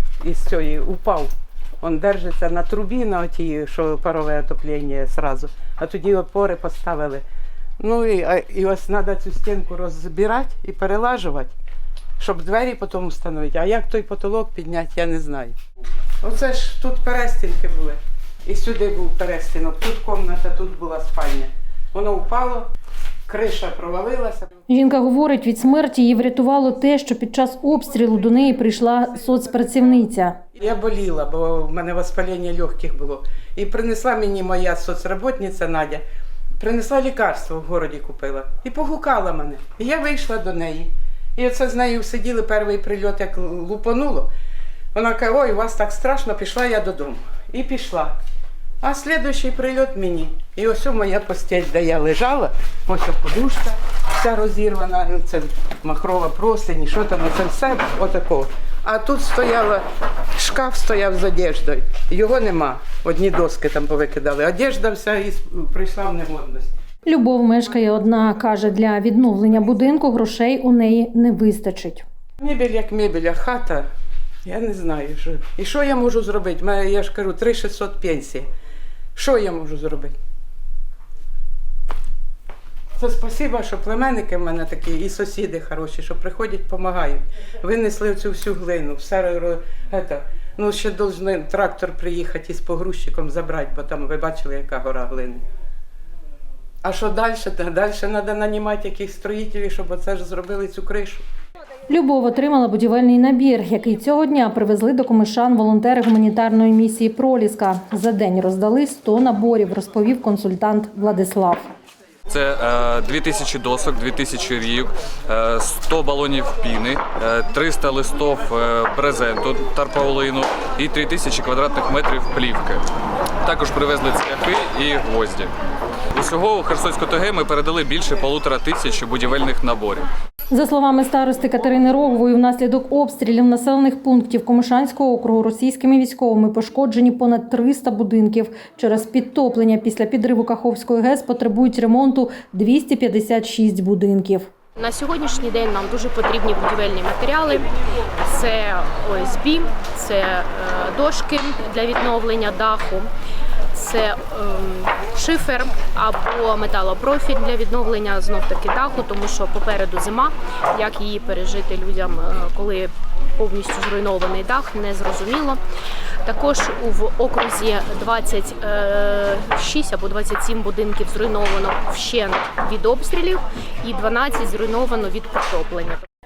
із цієї упав. Він держиться на трубі, на отій, що парове отоплення зразу. А тоді опори поставили. Ну і, і ось треба цю стінку розбирати і перелажувати, щоб двері потім встановити. А як той потолок підняти, я не знаю. Оце ж тут перестінки були. І сюди був перестінок, тут кімната, тут була спальня. Воно впало, криша провалилася. Жінка говорить, від смерті її врятувало те, що під час обстрілу до неї прийшла соцпрацівниця. Я боліла, бо в мене воспалення легких було. І принесла мені моя соцработниця Надя, принесла лікарство в городі купила і погукала мене. І я вийшла до неї. І оце з нею сиділи перший прильот, як лупануло. Вона каже, ой, у вас так страшно, пішла я додому. І пішла. А слідуючий прильот мені. І ось моя постіль, де я лежала, ось подушка вся розірвана, це махрова простині, що там, це все отакого. А тут стояла, шкаф стояв з одеждою. Його нема. Одні доски там повикидали. Одежда вся і прийшла в негодність. Любов мешкає одна. каже, для відновлення будинку грошей у неї не вистачить. Мебель як мебель, а хата, я не знаю. Що. І що я можу зробити? Я ж кажу, 3600 пенсії. Що я можу зробити? Це спасіба, що племенники в мене такі, і сусіди хороші, що приходять, допомагають. Винесли цю всю глину, все это, ну ще должен трактор приїхати із погрузчиком забрати, бо там ви бачили, яка гора глини. А що далі? Далі треба нанімати якихось строїтелів, щоб оце ж зробили цю кришу. Любов отримала будівельний набір, який цього дня привезли до комишан волонтери гуманітарної місії Проліска. За день роздали 100 наборів, розповів консультант Владислав. Це е, 2000 досок, 2000 рік, е, 100 балонів піни, е, 300 листов е, брезенту тарпаулину і 3000 квадратних метрів плівки. Також привезли цвяхи і гвозді. Усього у Херсонську ТГ ми передали більше полутора тисяч будівельних наборів. За словами старости Катерини Рогової, внаслідок обстрілів населених пунктів Комишанського округу російськими військовими пошкоджені понад 300 будинків. Через підтоплення після підриву Каховської ГЕС потребують ремонту 256 будинків. На сьогоднішній день нам дуже потрібні будівельні матеріали. Це ОСБ, це е, дошки для відновлення даху, це ем, шифер або металопрофіль для відновлення знов таки даху, тому що попереду зима. Як її пережити людям, е, коли повністю зруйнований дах, не зрозуміло. Також в окрузі 26 або 27 будинків зруйновано вщент від обстрілів і 12 зруйновано від підтоплення.